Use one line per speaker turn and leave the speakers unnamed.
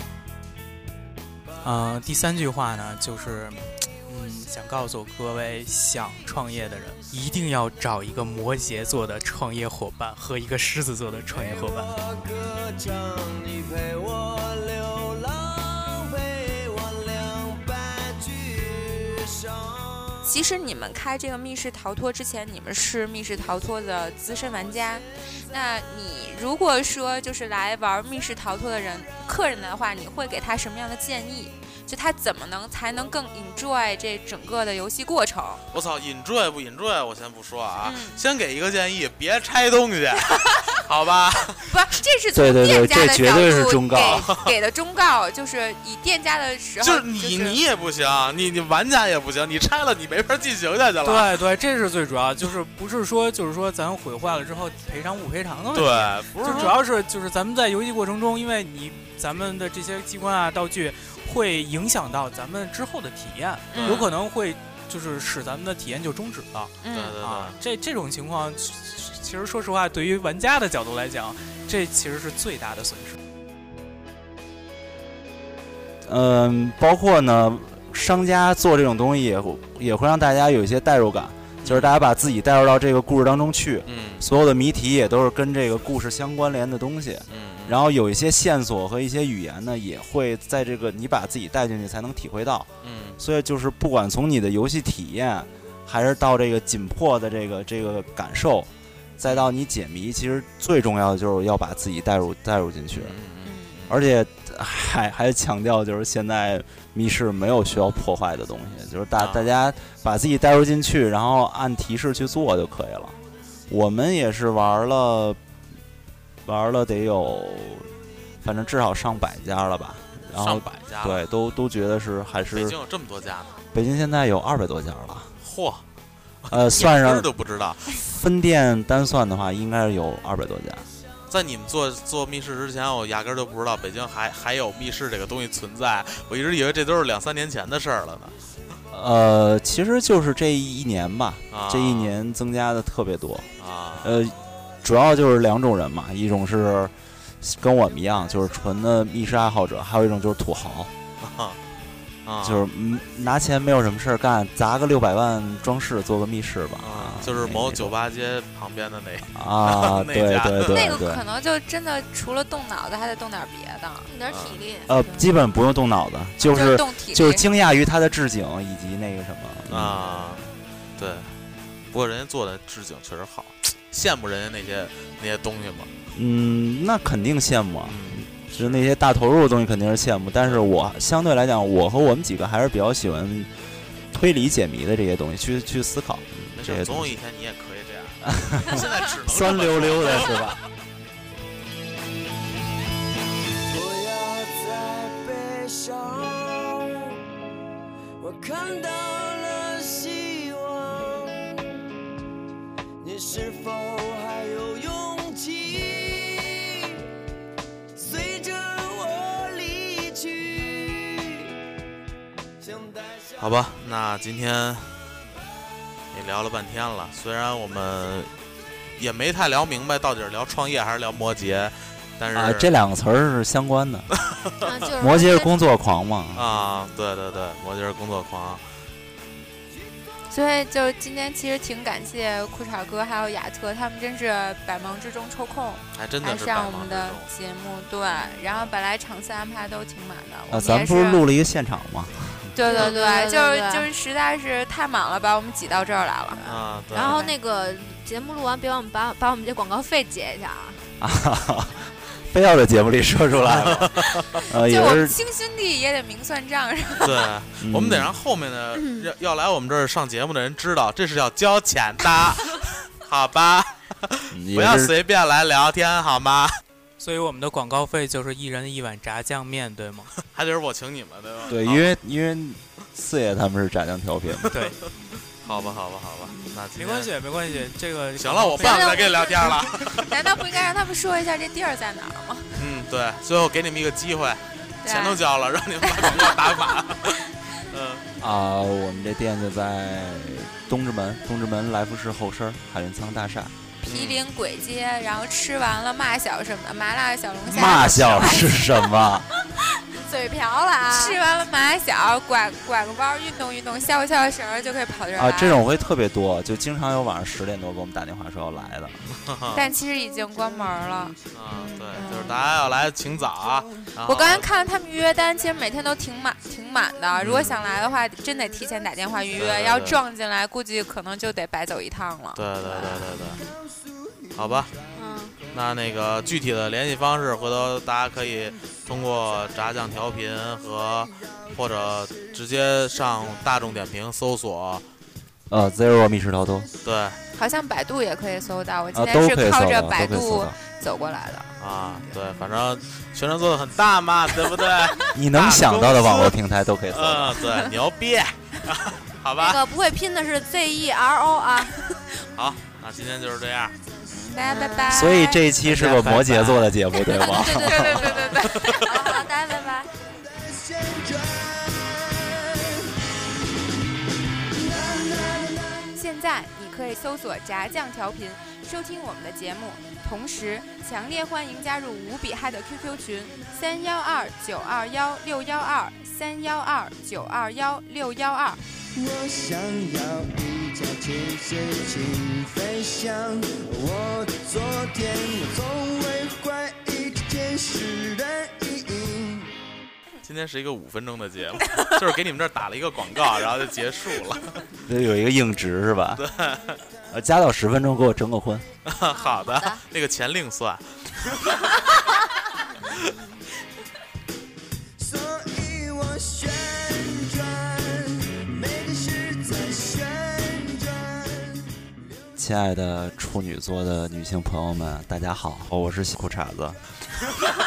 呃，第三句话呢，就是，嗯，想告诉各位想创业的人，一定要找一个摩羯座的创业伙伴和一个狮子座的创业伙伴。
我歌唱，你陪我流浪，陪我两败俱伤。
其实你们开这个密室逃脱之前，你们是密室逃脱的资深玩家。那你如果说就是来玩密室逃脱的人客人的话，你会给他什么样的建议？就他怎么能才能更 enjoy 这整个的游戏过程？
我操，enjoy 不 enjoy 我先不说啊，
嗯
先给一个建议，别拆东 西，好吧？
不是，这是从
对对对
店家
这
的
绝
角
对是
度
忠告
给给的忠告，就是以店家的时候，
就是是你你也不行，你你玩家也不行，你拆了你没法进行下去了。
对啊对，这是最主要，就是不是说就是说咱毁坏了之后赔偿不赔偿的问题，
对，不
就是主
说
要是就是咱们在游戏过程中，因为你咱们的这些机关啊道具会影响到咱们之后的体验，
嗯
有可能会就是使咱们的体验就终止了。
对
嗯，
对
啊
对，
这这种情况，其其实说实话，对于玩家的角度来讲，这其实是最大的损失。
嗯，包括呢，商家做这种东西也会也会让大家有一些代入感，就是大家把自己带入到这个故事当中去，
嗯
所有的谜题也都是跟这个故事相关联的东西，
嗯，
然后有一些线索和一些语言呢，也会在这个你把自己带进去才能体会到，
嗯
所以就是不管从你的游戏体验，还是到这个紧迫的这个这个感受。再到你解谜，其实最重要的就是要把自己带入带入进去。
嗯
而且还还强调就是现在密室没有需要破坏的东西，就是大、
啊
大家把自己带入进去，然后按提示去做就可以了。我们也是玩了玩了得有，反正至少上百家了吧。
嗯，
然后
上百家，，
对，都都觉得是还是
北京有这么多家呢，
北京现在有二百多家 了，
嚯，
呃，算
一根儿
上
都不知道。
分店单算的话，应该是有二百多家。
在你们做做密室之前，我压根儿就不知道北京还还有密室这个东西存在，我一直以为这都是两三年前的事儿了呢。
呃，其实就是这一年吧，
啊，
这一年增加的特别多。
啊，
呃，主要就是两种人嘛，一种是跟我们一样，就是纯的密室爱好者，还有一种就是土豪，
啊啊
就是嗯拿钱没有什么事儿干，砸个六百万装饰做个密室吧，
啊，就是某
那
酒吧街旁边的那个。
啊，
那
对
家
对
那
对
个
对
可，能就真的除了动脑子，还得动点别的，
用点体力。
呃，基本不用动脑子，就
就是
是
动体力。
就是惊讶于它的置景以及那个什么，
啊，对。不过人家做的置景确实好，羡慕人家那些那些东西嘛。
嗯，那肯定羡慕啊。
嗯
就是那些大投入的东西肯定是羡慕，但是我相对来讲，我和我们几个还是比较喜欢推理解谜的这些东西，去去思考。
没
这些
事，总有
东西
一天你也可以这样。 现在只能这
酸
么说
溜溜的是吧？
不要再悲伤，我看到了希望。你是否还有勇气，随着我离去？想带上
好吧，那今天也聊了半天了，虽然我们也没太聊明白到底是聊创业还是聊摩羯，但是
啊，这两个词儿是相关的。
嗯
啊就是
摩羯是工作狂嘛？
啊对对对，摩羯是工作狂，
所以就今天其实挺感谢裤衩哥还有雅特，他们真是百忙之中抽空
还真
来
的是
上
百
我
忙
们
之
的
中。
节目，对。然后本来场次安排都挺满的，我
啊，
们
咱
也
们不是录了一个现场 吗？
对对
对对
就
对
是
对
就是实在是太满了，把我们挤到这儿来
哎
了。
啊，对
然后那个节目录完，别忘把把我们这广告费结一下啊！
啊，哈哈非要在节目里说出 来了。呃，
就
也
我们
是，
清新地也得明算账，是吧
对，我们得
嗯
让后面的 要要来我们这儿上节目的人知道，这是要交钱的，好吧？
也
不要
是
随便来聊天，好吗？
所以我们的广告费就是一人一碗炸酱面，对吗？
还得是我请你们，对吧？
对，
好
因为因为四爷他们是炸酱调频 嘛。
对，
好吧，好吧，好吧，那今
没
天
关。系，没关系。这个
行了，我不
广告
想再跟你聊天了。
难道不应该让他们说一下这地儿在哪儿吗？
嗯，对，最后给你们一个机会，
对
钱都交了，让你们把广告 打满。嗯，
啊，我们这店就在东直门，东直门来福士后身儿海伦仓大厦。
毗邻簋街，然后吃完了骂小什么的麻辣小龙虾，
骂笑是什么？
嘴瓢了啊！
吃完了麻小，拐拐个弯儿运动运动，消消神儿就可以跑这儿
啊，
来
这，种会特别多，就经常有晚上十点多给我们打电话说要来的。
但其实已经关门了。
啊，对，就是大家要来请早啊。然
嗯
后
我刚才看了他们预约单，其实每天都挺满，挺满
嗯
的。如果想来的话，真得提前打电话预
对对
约，
对
要撞进来，估计可能就得白走一趟了。
对对对对对，好吧，
嗯，
那那个具体的联系方式，回头大家可以通过炸酱调频和或者直接上大众点评搜索，
呃，Zero 密室逃脱
对
好像百度也可以搜到，我今
啊，
天
都可
是
以
靠
搜
着
到，
百
都可以搜
度
到。
走过来的。
啊，对，反正宣传做的很大嘛，对 不对？
你能想到的网络平台都可以搜到。
嗯，对，牛逼， 好
那
吧，
个不会拼的是 Z E R O 啊，
好，那今天就是这样。
大家拜拜。
所以这一期是个摩羯座的节目，对 吗？
对对对对对对。
好好，大家 拜拜。
现在你可以搜索“炸酱调频”收听我们的节目。同时，强烈欢迎加入无比嗨的 QQ 群三幺二九二幺六幺二三幺二九二幺六幺二。
我想要一架直升机飞向我的昨天，我从未怀疑这件事的意义。
今天是一个五分钟的节目，就是给你们这儿打了一个广告，然后就结束了。
得有一个硬值是吧？对，呃，加到十分钟给我征个婚。
好
好的
的，那个钱另算。
所以我旋转，每个是在旋转。
亲爱的处女座的女性朋友们，大家好，我是小裤衩子。